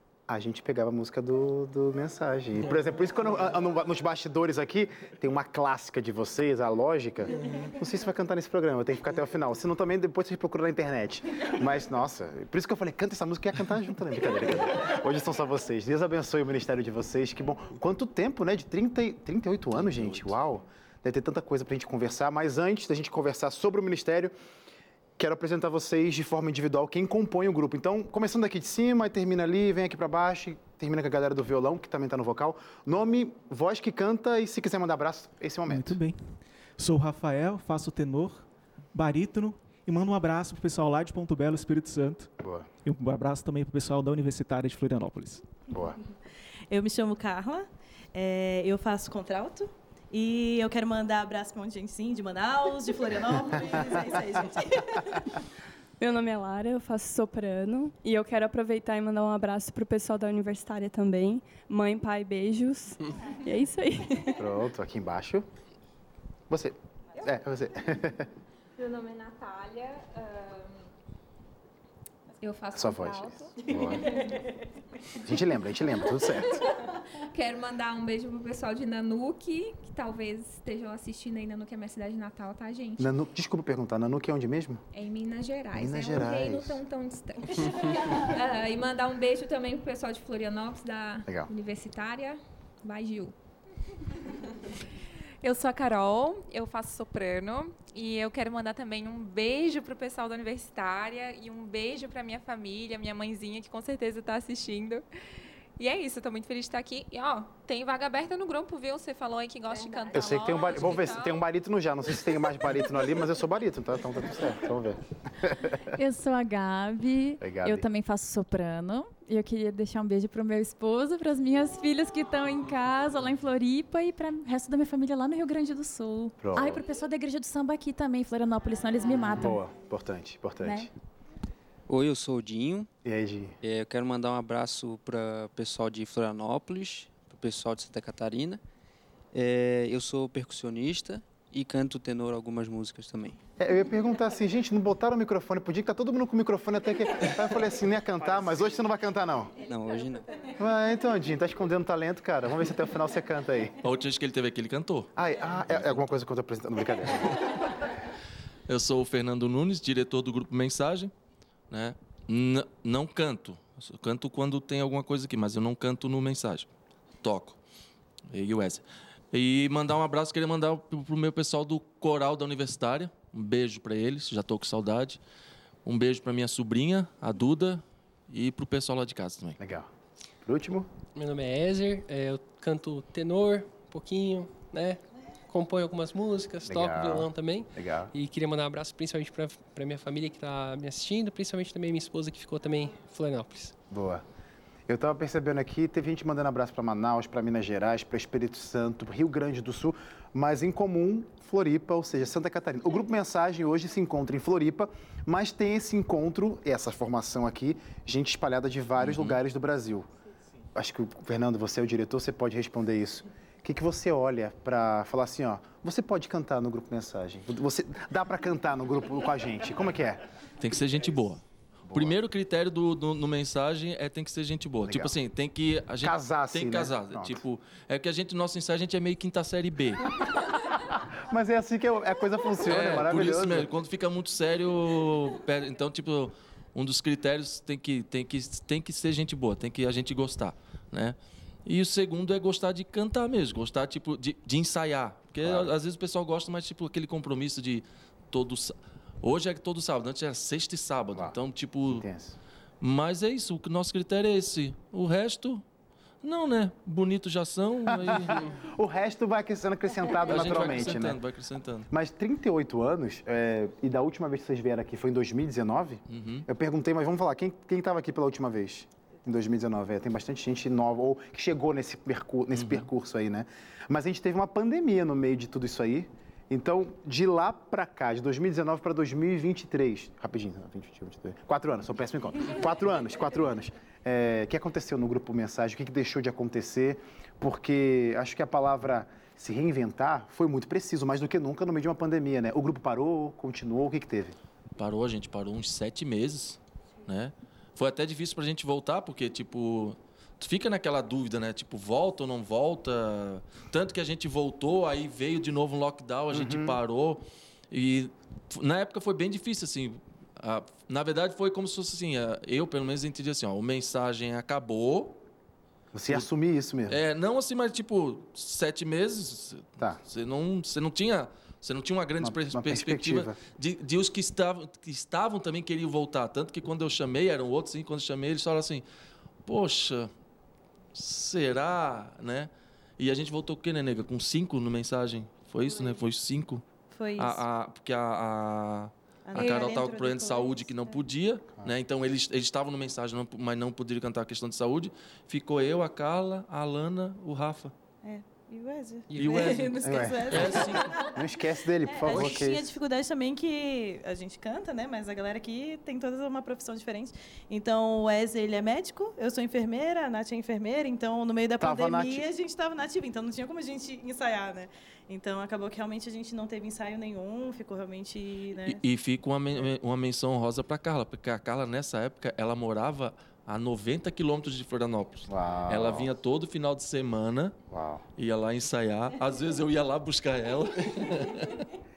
a gente pegava a música do, do Mensagem. Por exemplo, por isso que quando eu, nos bastidores aqui, tem uma clássica de vocês, a Lógica. Não sei se vai cantar nesse programa, tem que ficar até o final. Se não, também depois vocês procuram na internet. Mas, nossa, por isso que eu falei, canta essa música e ia cantar junto, né? Brincadeira, brincadeira. Hoje são só vocês. Deus abençoe o ministério de vocês. Que bom. Quanto tempo, né? De 30, 38 anos, gente. Uau! Deve ter tanta coisa pra gente conversar. Mas antes da gente conversar sobre o ministério, quero apresentar vocês de forma individual quem compõe o grupo. Então, começando aqui de cima e termina ali, vem aqui para baixo, e termina com a galera do violão, que também está no vocal. Nome, voz que canta e se quiser mandar abraço, esse é o momento. Muito bem. Sou o Rafael, faço tenor, barítono e mando um abraço pro pessoal lá de Ponto Belo, Espírito Santo. Boa. E um abraço também pro pessoal da Universitária de Florianópolis. Boa. Eu me chamo Carla, é, eu faço contralto e eu quero mandar abraço para um monte de gente, sim, de Manaus, de Florianópolis. é isso aí, gente. Meu nome é Lara, eu faço soprano e eu quero aproveitar e mandar um abraço pro pessoal da universitária também. Mãe, pai, beijos. e é isso aí. Pronto, aqui embaixo. Você. É, você. Meu nome é Natália. Eu faço Sua voz. A gente lembra, a gente lembra, tudo certo. Quero mandar um beijo pro pessoal de Nanuque, que talvez estejam assistindo aí. Nanuque é minha cidade natal, tá, gente? Nanu, desculpa perguntar, Nanuque é onde mesmo? É em Minas Gerais. Minas é Gerais. um reino tão, tão distante. Ah, e mandar um beijo também pro pessoal de Florianópolis, da Legal. Universitária. Vai, Gil. Eu sou a Carol, eu faço soprano e eu quero mandar também um beijo pro pessoal da universitária e um beijo pra minha família, minha mãezinha que com certeza está assistindo. E é isso, eu tô muito feliz de estar aqui. E ó, tem vaga aberta no grupo, viu? Você falou aí que gosta de cantar. Eu sei que tem um barítono. Vamos ver se tem um barítono já. Não sei se tem mais barítono ali, mas eu sou barítono, tá? Então tá tudo certo. Vamos ver. Eu sou a Gabi. Oi, Gabi. Eu também faço soprano. E eu queria deixar um beijo pro meu esposo, para as minhas filhas que estão em casa, lá em Floripa, e para o resto da minha família lá no Rio Grande do Sul. Pronto. Ah, e pro pessoal da igreja do samba aqui também, em Florianópolis, senão eles me matam. Boa, importante, importante. Né? Oi, eu sou o Dinho. E aí, Gi? É, Eu quero mandar um abraço para o pessoal de Florianópolis, para o pessoal de Santa Catarina. É, eu sou percussionista e canto tenor algumas músicas também. É, eu ia perguntar assim, gente, não botaram o microfone? Podia que tá todo mundo com o microfone até que. Aí eu falei assim, não ia cantar, mas hoje você não vai cantar, não. Não, hoje não. Ah, então, Dinho, tá escondendo talento, cara. Vamos ver se até o final você canta aí. A última vez que ele teve aqui, ele cantou. Ah, é, ah, é- é alguma coisa que eu tô apresentando, brincadeira. Eu sou o Fernando Nunes, diretor do grupo Mensagem. Né? N- não canto. Eu canto quando tem alguma coisa aqui, mas eu não canto no Mensagem. Toco. E o Wesley. E mandar um abraço, queria mandar pro, pro meu pessoal do Coral da Universitária. Um beijo para eles, já tô com saudade. Um beijo para minha sobrinha, a Duda, e pro pessoal lá de casa também. Legal. Por último, Meu nome é Ezer, é, eu canto tenor um pouquinho, né? Componho algumas músicas, toco Legal. violão também. legal. E queria mandar um abraço principalmente para minha família que está me assistindo, principalmente também minha esposa que ficou também em Florianópolis. Boa. Eu estava percebendo aqui, teve gente mandando abraço para Manaus, para Minas Gerais, para Espírito Santo, Rio Grande do Sul, mas em comum, Floripa, ou seja, Santa Catarina. O Grupo Mensagem hoje se encontra em Floripa, mas tem esse encontro, essa formação aqui, gente espalhada de vários lugares do Brasil. Acho que, Fernando, você é o diretor, você pode responder isso. O que, que você olha para falar assim, ó, você pode cantar no Grupo Mensagem? Você dá para cantar no grupo com a gente? Como é que é? Tem que ser gente boa. O primeiro critério do, do- no mensagem é tem que ser gente boa. Legal. Tipo assim, tem que a gente Casar, tem assim, que né? casar. Pronto. Tipo, é que a gente nosso ensaio a gente é meio quinta série B. Mas é assim que a coisa funciona, é, É, por maravilhoso. isso mesmo. Quando fica muito sério, então tipo um dos critérios tem que tem que tem que ser gente boa, tem que a gente gostar, né? E o segundo é gostar de cantar mesmo, gostar tipo de, de ensaiar, porque Claro. às vezes o pessoal gosta, mas tipo aquele compromisso de todo Hoje é todo sábado, antes era sexta e sábado. Claro. Então, tipo, Intenso. mas é isso, o nosso critério é esse. O resto, não, né? Bonitos já são. aí O resto vai sendo acrescentado a gente vai naturalmente, acrescentando, né? vai acrescentando. Mas 38 anos, é, e da última vez que vocês vieram aqui foi em 2019, Uhum. eu perguntei, mas vamos falar, quem estava aqui pela última vez? Em 2019, é, tem bastante gente nova, ou que chegou nesse, percu Uhum. nesse percurso aí, né? Mas a gente teve uma pandemia no meio de tudo isso aí. Então, de lá pra cá, de 2019 para 2023, rapidinho, 20, 21, 22, quatro anos, sou péssimo em conta. Quatro anos, quatro anos. É, o que aconteceu no Grupo Mensagem? O que, que deixou de acontecer? Porque acho que a palavra se reinventar foi muito preciso, mais do que nunca no meio de uma pandemia, né? O grupo parou, continuou, o que, que teve? Parou, a gente parou uns sete meses, né? Foi até difícil pra gente voltar, porque, tipo, tu fica naquela dúvida, né? Tipo, volta ou não volta? Tanto que a gente voltou, aí veio de novo um lockdown, a gente parou. E na época foi bem difícil, assim. A- na verdade, foi como se fosse assim, a- eu pelo menos entendi assim, ó, o mensagem acabou. Você ia assumir isso mesmo. É, não assim, mas tipo, sete meses, Tá. você não, você não tinha, você não tinha uma grande Uma- pers- uma perspectiva, perspectiva. De, de os que estavam, que estavam também queriam voltar. Tanto que quando eu chamei, eram outros, sim, quando eu chamei, eles falaram assim, poxa, será, né? E a gente voltou com o quê, né, nega? Com cinco no mensagem? Foi isso, né? Foi cinco. Foi isso. A, a- porque a, a, a Carol estava com problema de saúde que não colégio, podia, né? Então eles eles estavam no mensagem, não- mas não poderiam cantar a questão de saúde. Ficou eu, a Carla, a Alana, o Rafa. É. E o Wesley. E o Wesley. Não esquece o É. Wesley. É, sim. Não esquece dele, por É, favor. a gente que tinha dificuldade também que a gente canta, né? Mas a galera aqui tem toda uma profissão diferente. Então, o Wesley, ele é médico, eu sou enfermeira, a Nath é enfermeira. Então, no meio da Tava pandemia, nati- a gente estava nativa. Então, não tinha como a gente ensaiar, né? Então, acabou que realmente a gente não teve ensaio nenhum. Ficou realmente, né? E, e fica uma, men- uma menção honrosa para Carla, porque a Carla, nessa época, ela morava a 90 quilômetros de Florianópolis. Uau. Ela vinha todo final de semana, Uau. ia lá ensaiar. Às vezes eu ia lá buscar ela.